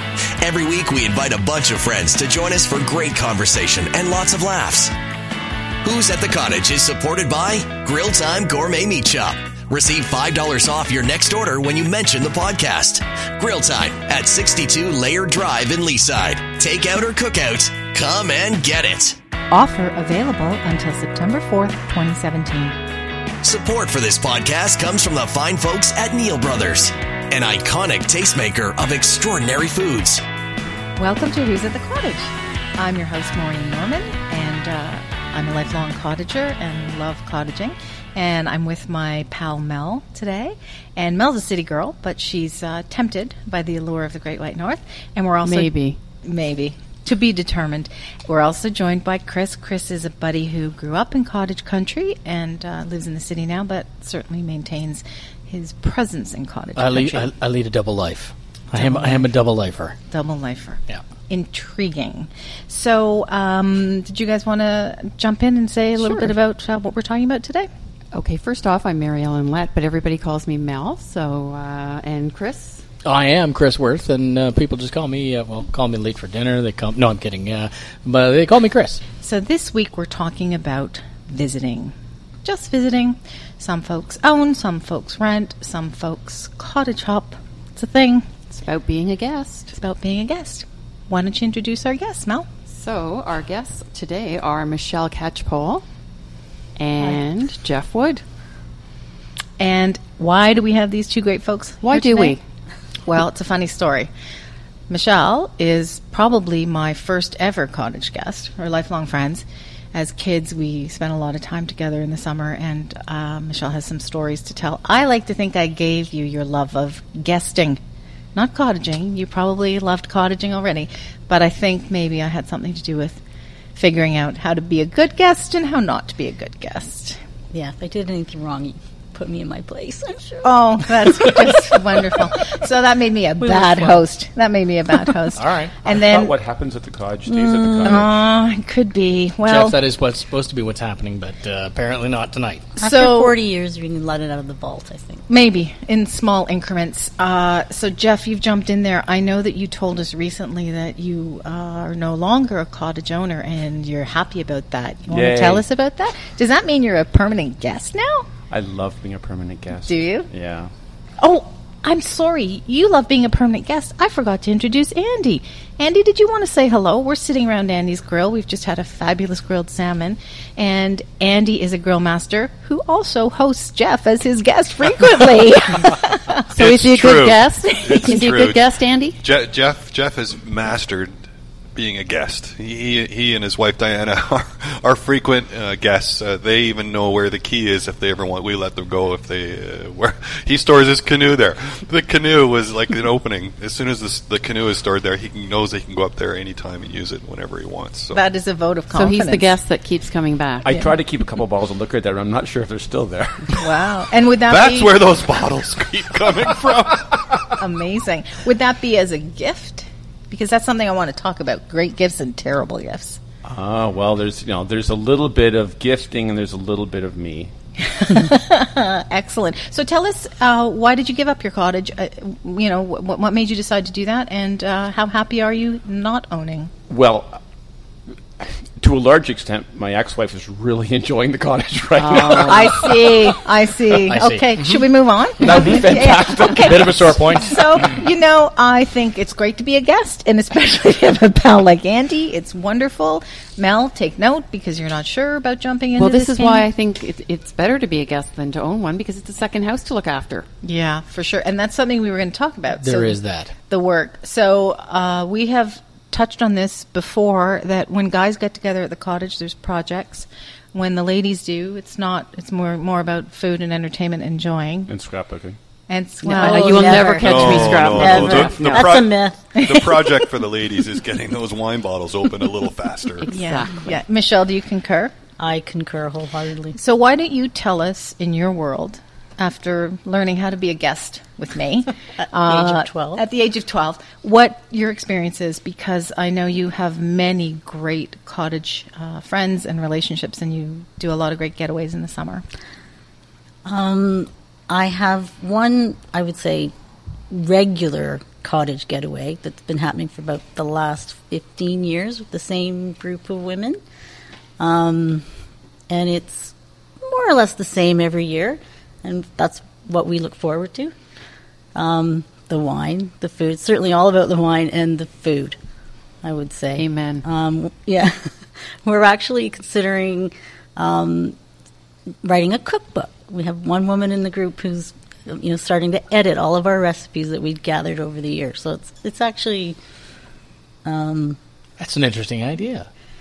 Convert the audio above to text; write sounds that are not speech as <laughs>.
Every week, we invite a bunch of friends to join us for great conversation and lots of laughs. Who's at the Cottage is supported by Grill Time Gourmet Meat Shop. Receive $5 off your next order when you mention the podcast. Grill Time at 62 Layer Drive in Leaside. Takeout or cookout, come and get it. Offer available until September 4th, 2017. Support for this podcast comes from the fine folks at Neil Brothers, an iconic tastemaker of extraordinary foods. Welcome to Who's at the Cottage. I'm your host, Maureen Norman, and uh, I'm a lifelong cottager and love cottaging. And I'm with my pal Mel today. And Mel's a city girl, but she's uh, tempted by the allure of the Great White North. And we're also. Maybe. Maybe. To be determined. We're also joined by Chris. Chris is a buddy who grew up in cottage country and uh, lives in the city now, but certainly maintains his presence in cottage I lead, country. I, I lead a double life. I am I am a double lifer. Double lifer. Yeah. Intriguing. So, um, did you guys want to jump in and say a little Sure. bit about uh, what we're talking about today? Okay, first off, I'm Mary Ellen Lett, but everybody calls me Mel. So, uh, and Chris. I am Chris Worth, and uh, people just call me. Uh, well, call me late for dinner. They call no, I'm kidding. Uh, but they call me Chris. So, this week we're talking about visiting. Just visiting. Some folks own, some folks rent, some folks cottage hop. It's a thing. It's about being a guest. It's about being a guest. Why don't you introduce our guest, Mel? So, our guests today are Michelle Catchpole and Jeff Wood. And why do we have these two great folks? Why here do today? we? Well, it's a funny story. Michelle is probably my first ever cottage guest. We're lifelong friends. As kids, we spent a lot of time together in the summer, and uh, Michelle has some stories to tell. I like to think I gave you your love of guesting, not cottaging. You probably loved cottaging already, but I think maybe I had something to do with figuring out how to be a good guest and how not to be a good guest. Yeah, if I did anything wrong, you put me in my place. I'm sure. Oh, that's just wonderful. So that made me a bad host. That made me a bad host. All right. And Not then what happens at the cottage stays at the cottage. uh, it could be well. Jeff, that is what's supposed to be what's happening, but uh, apparently not tonight. After so 40 years, we can let it out of the vault. I think. maybe in small increments. Uh, so Jeff, you've jumped in there. I know that you told us recently that you uh, are no longer a cottage owner, and you're happy about that. You want Yay. to tell us about that? Does that mean you're a permanent guest now? I love being a permanent guest. Oh. Do you? Yeah. Oh, I'm sorry. You love being a permanent guest. I forgot to introduce Andy. Andy, did you want to say hello? We're sitting around Andy's grill. We've just had a fabulous grilled salmon. And Andy is a grill master who also hosts Jeff as his guest <laughs> frequently. So, is It's he a true. good guest? <laughs> It's is he a true. good guest, Andy? Je- Jeff Jeff has mastered being a guest. He he, he and his wife Diana <laughs> are, are frequent uh, guests. Uh, they even know where the key is if they ever want. We let them go if they uh, where <laughs> he stores his canoe there. The canoe was like an opening. As soon as this, the canoe is stored there, he can, knows he can go up there anytime and use it whenever he wants. So that is a vote of So, confidence. he's the guest that keeps coming back. I tried to keep a couple bottles of liquor there. I'm not sure if they're <laughs> still there. Wow. And would that that's be where those bottles keep coming from. amazing? Would that be as a gift? Because that's something I want to talk about great gifts and terrible gifts. Ah, well, there's you know, there's a little bit of gifting and there's a little bit of me. Excellent. So tell us, uh, why did you give up your cottage? Uh, you know, wh- wh- what made you decide to do that, and uh, how happy are you not owning? Well, to a large extent, my ex-wife is really <laughs> enjoying the cottage right Oh. now. I see. <laughs> I see. Oh. I see. Mm-hmm. Okay, should we move on? <laughs> That'd be fantastic. Okay. Bit of a sore point. So, you know, I think it's great to be a guest, and especially <laughs> if you have a pal like Andy. It's wonderful. Mel, take note because you're not sure about jumping into Well, this is game. why I think it, it's better to be a guest than to own one because it's a second house to look after. Yeah, for sure. And that's something we were going to talk about. There There is is that. The work. So uh, we have touched on this before that when guys get together at the cottage, there's projects. When the ladies do, it's not. It's more more about food and entertainment, enjoying, And scrapbooking. and it's, Oh, No, you will never, catch Oh, me scrapping. no, no. Jeff, The, the That's pro- a myth. <laughs> The project for the ladies is getting those wine bottles open a little faster. Yeah, yeah. Michelle, do you concur? I concur wholeheartedly. So why don't you tell us in your world, after learning how to be a guest with me, uh, At the age of 12. at the age of twelve, what your experience is? Because I know you have many great cottage uh, friends and relationships, and you do a lot of great getaways in the summer. Um, I have one, I would say, regular cottage getaway that's been happening for about the last 15 years with the same group of women. Um, and it's more or less the same every year, and that's what we look forward to. Um, the wine, the food, certainly all about the wine and the food, I would say. Amen. Um, yeah. <laughs> We're actually considering um, writing a cookbook. We have one woman in the group who's you know starting to edit all of our recipes that we've gathered over the years. So it's it's actually um, That's an interesting idea.